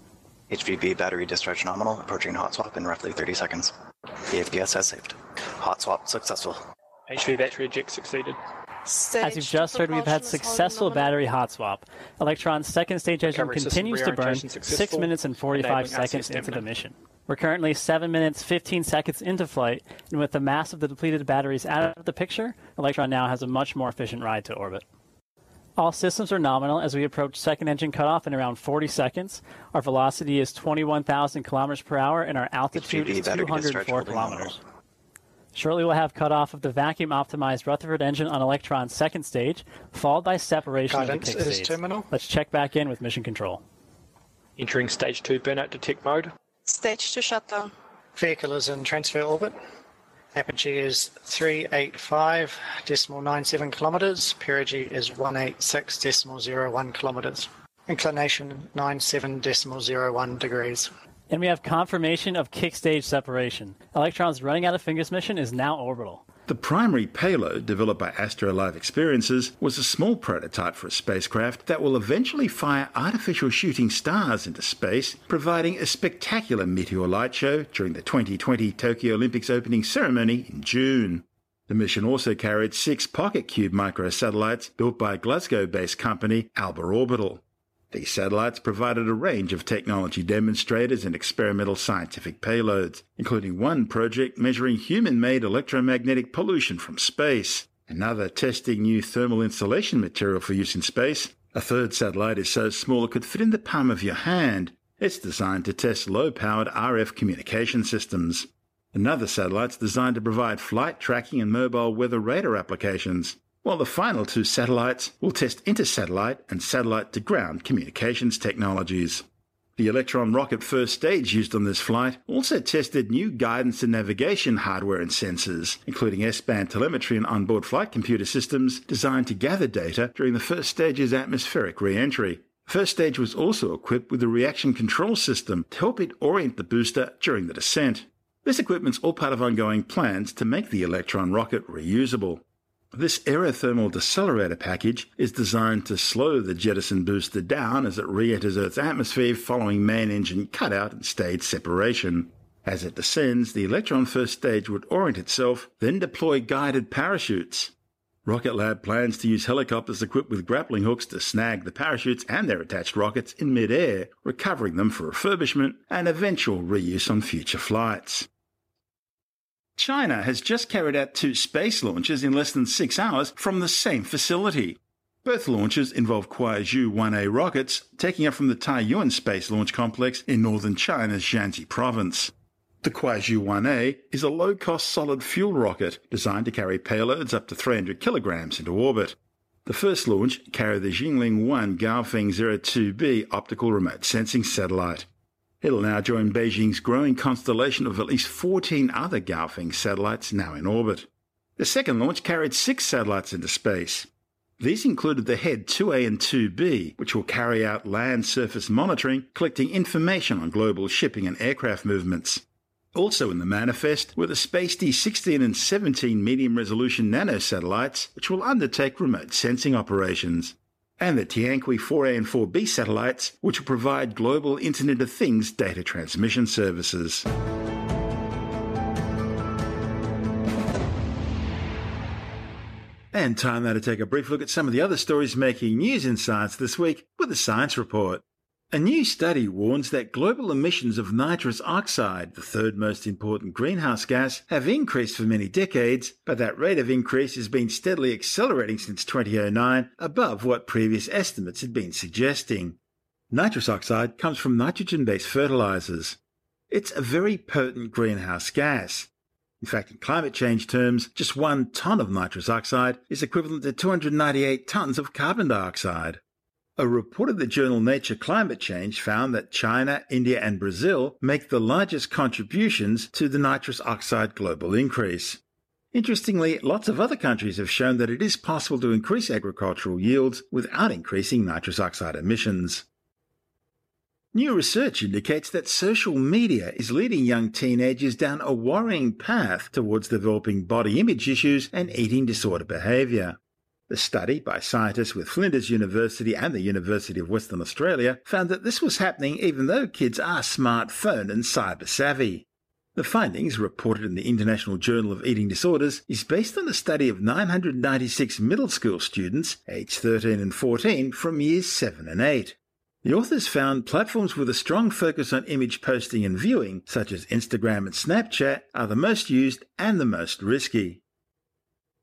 HVB battery discharge nominal. Approaching hot swap in roughly 30 seconds. The APS has saved. Hot swap successful. HV battery eject succeeded. Stage As you've just heard, we've had successful battery hot swap. Electron's second stage engine Recovery continues to burn 6 minutes and 45 seconds into the mission. We're currently 7 minutes 15 seconds into flight, and with the mass of the depleted batteries out of the picture, Electron now has a much more efficient ride to orbit. All systems are nominal as we approach second engine cutoff in around 40 seconds. Our velocity is 21,000 kilometers per hour, and our altitude HVB is battery 204 holding nominal. kilometers. Shortly, we'll have cutoff of the vacuum optimized Rutherford engine on Electron's second stage, followed by separation Guidance of the kick is stage. terminal. Let's check back in with mission control. Entering stage two burnout detect mode. Stage two shutdown. Vehicle is in transfer orbit. Apogee is 385.97 kilometers. Perigee is 186.01 kilometers. Inclination 97.01 degrees. And we have confirmation of kick stage separation. Electron's running out of fingers mission is now orbital. The primary payload developed by Astro Live Experiences was a small prototype for a spacecraft that will eventually fire artificial shooting stars into space, providing a spectacular meteor light show during the 2020 Tokyo Olympics opening ceremony in June. The mission also carried six PocketQube microsatellites built by Glasgow based company Alba Orbital. These satellites provided a range of technology demonstrators and experimental scientific payloads, including one project measuring human made electromagnetic pollution from space, another testing new thermal insulation material for use in space. A third satellite is so small it could fit in the palm of your hand. It's designed to test low powered RF communication systems. Another satellite's designed to provide flight tracking and mobile weather radar applications while the final two satellites will test inter-satellite and satellite to ground communications technologies. The Electron rocket first stage used on this flight also tested new guidance and navigation hardware and sensors, including S-band telemetry and onboard flight computer systems designed to gather data during the first stage's atmospheric re-entry. The first stage was also equipped with a reaction control system to help it orient the booster during the descent. This equipment's all part of ongoing plans to make the Electron rocket reusable. This aerothermal decelerator package is designed to slow the jettison booster down as it re-enters Earth's atmosphere following main engine cutout and stage separation. As it descends, the Electron first stage would orient itself, then deploy guided parachutes. Rocket Lab plans to use helicopters equipped with grappling hooks to snag the parachutes and their attached rockets in mid-air, recovering them for refurbishment and eventual reuse on future flights. China has just carried out two space launches in less than six hours from the same facility. Both launches involve Kuaizhou 1A rockets taking off from the Taiyuan Space Launch Complex in northern China's Jiangxi province. The Kuaizhou 1A is a low-cost solid fuel rocket designed to carry payloads up to 300 kilograms into orbit. The first launch carried the Jilin 1 Gaofen 02B optical remote sensing satellite. It'll now join Beijing's growing constellation of at least 14 other Gaofen satellites now in orbit. The second launch carried six satellites into space. These included the Head 2A and 2B, which will carry out land surface monitoring, collecting information on global shipping and aircraft movements. Also in the manifest were the SpaceD 16 and 17 medium resolution nanosatellites, which will undertake remote sensing operations and the Tianqi 4A and 4B satellites, which will provide global Internet of Things data transmission services. And time now to take a brief look at some of the other stories making news in science this week with the Science Report. A new study warns that global emissions of nitrous oxide, the third most important greenhouse gas, have increased for many decades, but that rate of increase has been steadily accelerating since 2009, above what previous estimates had been suggesting. Nitrous oxide comes from nitrogen based fertilizers. It's a very potent greenhouse gas. In fact, in climate change terms, just one ton of nitrous oxide is equivalent to 298 tons of carbon dioxide. A report of the journal Nature Climate Change found that China, India, and Brazil make the largest contributions to the nitrous oxide global increase. Interestingly, lots of other countries have shown that it is possible to increase agricultural yields without increasing nitrous oxide emissions. New research indicates that social media is leading young teenagers down a worrying path towards developing body image issues and eating disorder behaviour. The study by scientists with Flinders University and the University of Western Australia found that this was happening even though kids are smartphone and cyber savvy. The findings, reported in the International Journal of Eating Disorders, is based on a study of 996 middle school students aged 13 and 14 from years 7 and 8. The authors found platforms with a strong focus on image posting and viewing, such as Instagram and Snapchat, are the most used and the most risky.